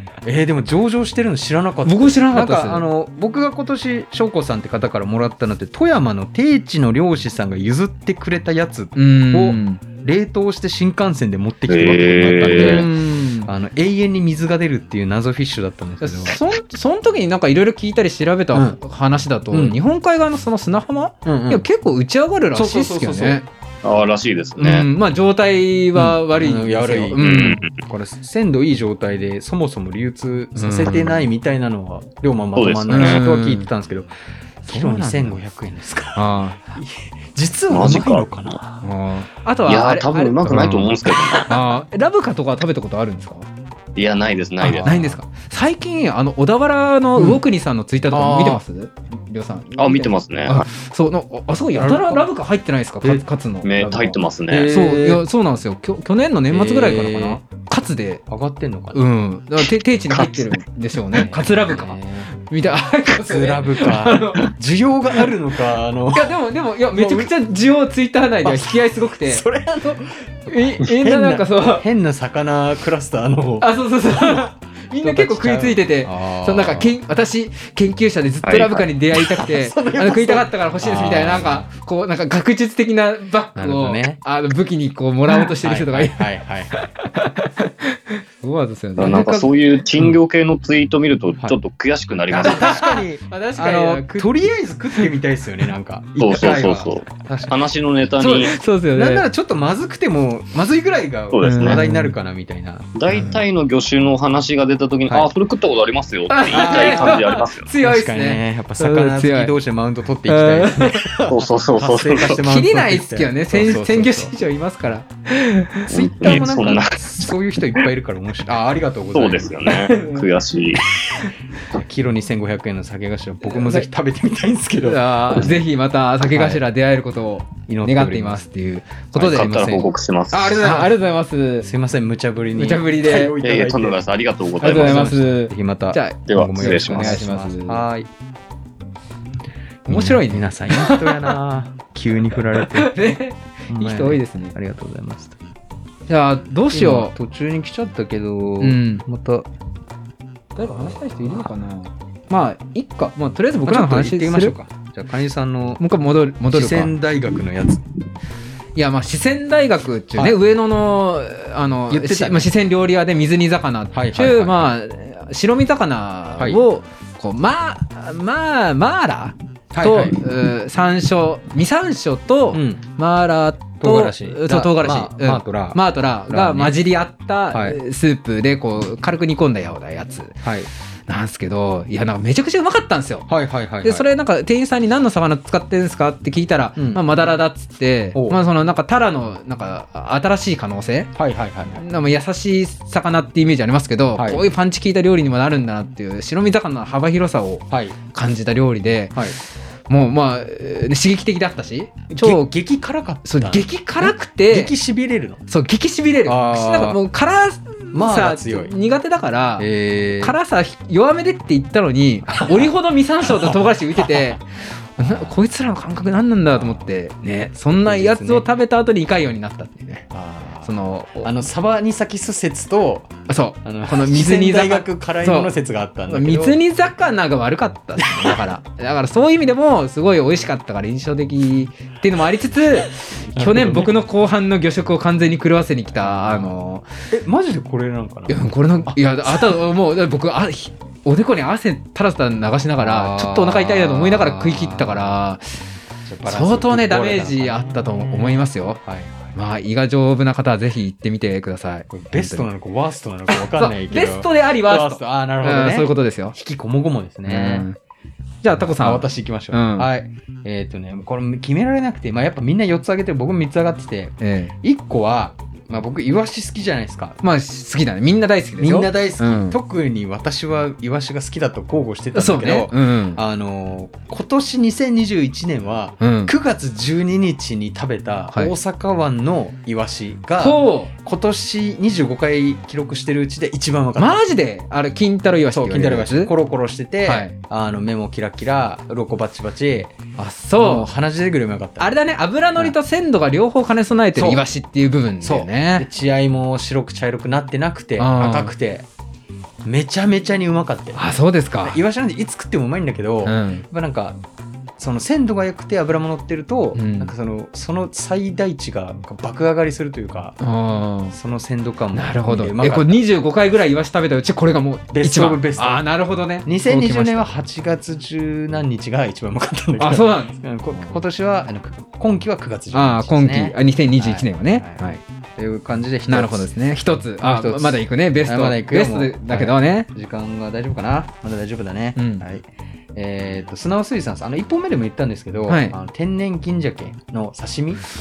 えーでも上場してるの知らなかった僕知らなかなっんたですかあの僕が今年翔子さんって方からもらったのって富山の定地の漁師さんが譲ってくれたやつうーん冷凍して新幹線で持ってきてもらったのへでえ、うんあの永遠に水が出るっていう謎フィッシュだったんですけどそんその時になんかいろいろ聞いたり調べたう話だと、うん日本海側のその砂浜、うんうんいや結構打ち上がるらしいですけどそうそうそうそうねああ、らしいですうね。んまあ状態は悪いんですよ、うん悪いうんうん。だから鮮度いい状態でそもそも流通させてないみたいなのは龍馬まとまんないなとは聞いてたんですけどキロ2500円ですかあ 実はうまいのかなああといはやあー、れ多あ分れうまくないと思うんですけどね。あーラブカとかは食べたことあるんですかいや、ないです、ないであす。ないんですか最近あの小田原の魚国さんのツイッターとか見てます、りょうさんあ、見てますね。あそうなあそうやたらラブカ入ってないですかえカツの目ラブカ入ってますえね。ーそういやそうなんですよきょ去年の年末ぐらいからかな、えカツで上がってんのかなうんだからて定地に入ってるんでしょうねカツラブかみたいなカカツラブあのかい需要があるのかあのやでもでもいやめちゃくちゃ需要ツイッター内では引き合いすごくて それあのみみんななんかそう変な魚クラスターのあそうそう そうみんな結構食いついててそそのなんかけん私研究者でずっとラブカに出会いたく て、はいはいあの食いたかったから欲しいですみたいななあんーかこうなんか学術的なバッグなるほを、どねあの武器にこうもらおうとしてる人とかはいいるはいはいはい そうなんですよだからなんかそういう珍魚系のツイート見ると、んちょっと悔しくなりますね。確かにあ確かあにの食とりあえず食ってみたいですよねなんか そう一そう回そうはそう。確か話のネタそうに、そうですよになんなねらちょっとまずくてもまずいぐらいがそうですね話題になるかなみたいな大体の魚種の話が出た時に、はいあ、それ食ったことありますよって言いたい感じありますよ ね。強いで確すかにねねやっぱ魚好き同士でマウント取っていきたいですねそうそうそうそう。活性化してマウン切りト取なっていでいきすたけどねそう専そうそう専業主義者いますからツイッターもそんなんなかそういう人いっぱいいるから面白いあありがとうございそまうすです よね。悔しい。キロ2500円の酒頭僕もぜひ食べてみ たいんですけどあーぜひまた酒頭出会えることを願っていますっていうことであ買りったらません、報告します。あありがとうございますありがとうございますすいません無茶ぶりに無茶ぶりで対応いただえいいてえ、とんでもないです。ありがとうごあざりいがとうございま。ますすぜひまたじゃでは、今後も失よ礼ろしくまお願いす。しますはーい面白いね皆さんいい人やな 急に振られあ、てね、いい人多いですすねありがとうございますじゃあどうしよ今途中に来ちゃったけど、ううんまた誰か話したい人いるのかなまあいっか、まあ、とりあえず僕らのまあ話ちょっと行ってみみましょうかじゃあかにさんのもう一回戻る戻る四か川大学のやついやまあ四川大学っていうね、はい上野のあの、言ってたねしまあ、四川料理屋で水煮魚っていう、はいはいはいまあ白身魚を、はいこうまあまあマーラーと、はいはいうー山椒二山椒と、んマーラーと唐辛子うんそう唐辛子、まあうんマートラーマートラーラがーね混じり合ったはいえースープでこう軽く煮込んだようなやつはいなんですけどいやなんかめちゃくちゃうまかったんですよはいはいはい、はい。でそれなんか店員さんに何の魚使ってんですかって聞いたら、うんまあ、マダラだっつっておうまあそのなんかタラのなんか新しい可能性はいはいはいはい。なんか優しい魚ってイメージありますけど、はいこういうパンチ効いた料理にもなるんだなっていう白身魚の幅広さをはい。感じた料理ではい。もうまあ、えー刺激的だったし超げ激辛かった。そう激辛くて激しびれるの。そう激しびれるあーなんかもう辛さ、まあが強い苦手だから、え辛さ弱めでって言ったのに折ほど実山椒と唐辛子浮いてて なこいつらの感覚何なんだと思ってねそんなやつを食べた後に胃潰瘍になったっていうねあそのあのサバニサキス説とそうあのこの水煮四川大魚学辛いもの説があったんだけど水煮魚が悪かったっす ねだからだからそういう意味でもすごい美味しかったから印象的っていうのもあり つつ去年僕の後半の魚食を完全に狂わせに来たあのえマジでこれなんかないやこれのいやあともうだから僕あひおでこに汗たらたら流しながらあーちょっとお腹痛いなと思いながら食い切ったから相当ねダメージあったと思思いますよはいまあ胃が丈夫な方はぜひ行ってみてくださいこれベストなのかワーストなのかわかんないけどそうベストでありワーストああなるほうどんねそういうことですよ、引きこもごもですね、うんじゃあタコささあん私行きましょう、うんはいえっ、とねこれ決められなくて、まあ、やっぱみんな4つ上げてる僕も3つ上がっててええ1個は、まあ、僕イワシ好きじゃないですかまあ好きだねみんな大好きですみよんな大好き、うん特に私はイワシが好きだと豪語してたんそだうけど、ねうんあのー今年2021年はうん9月12日に食べたはい大阪湾のイワシが、ほ今年25回記録してるうちで一番分うかった。マジであれ金太郎岩そう、金太郎がコロコロしてて、はいあの目もキラキラ、鱗バチバチ、あもうそう鼻血出てくるようになかった。あれだね油のりと鮮度が両方兼ね備えてるそうイワシっていう部分だよでね血合いも白く茶色くなってなくて、あー赤くて、めちゃめちゃにうまかったよ。あそうですかイワシなんていつ食ってもうまいんだけど、うやっんぱなんか、その鮮度が良くて脂も乗ってると、うんなんかそのその最大値がなんか爆上がりするというか、あーその鮮度感もなるほどうえまかっこたれ25回ぐらいイワシ食べたうちこれがもうベス一トオブ番ベストああなるほどね2020年はそうき8月十何日が一番うまかったんましただあけそどうなんですうんこ今年はあのく今期は9月ああ10日今で期す、ね、あ2021年はねはいはいという感じで一つなるほどですね一つあ一つまだいくねベスあトまだ行くよベストでだけどね時間が大丈夫かなまだ大丈夫だね、うんはいえー、と砂尾水産さんあの1本目でも言ったんですけど、はいあの天然銀鮭の刺身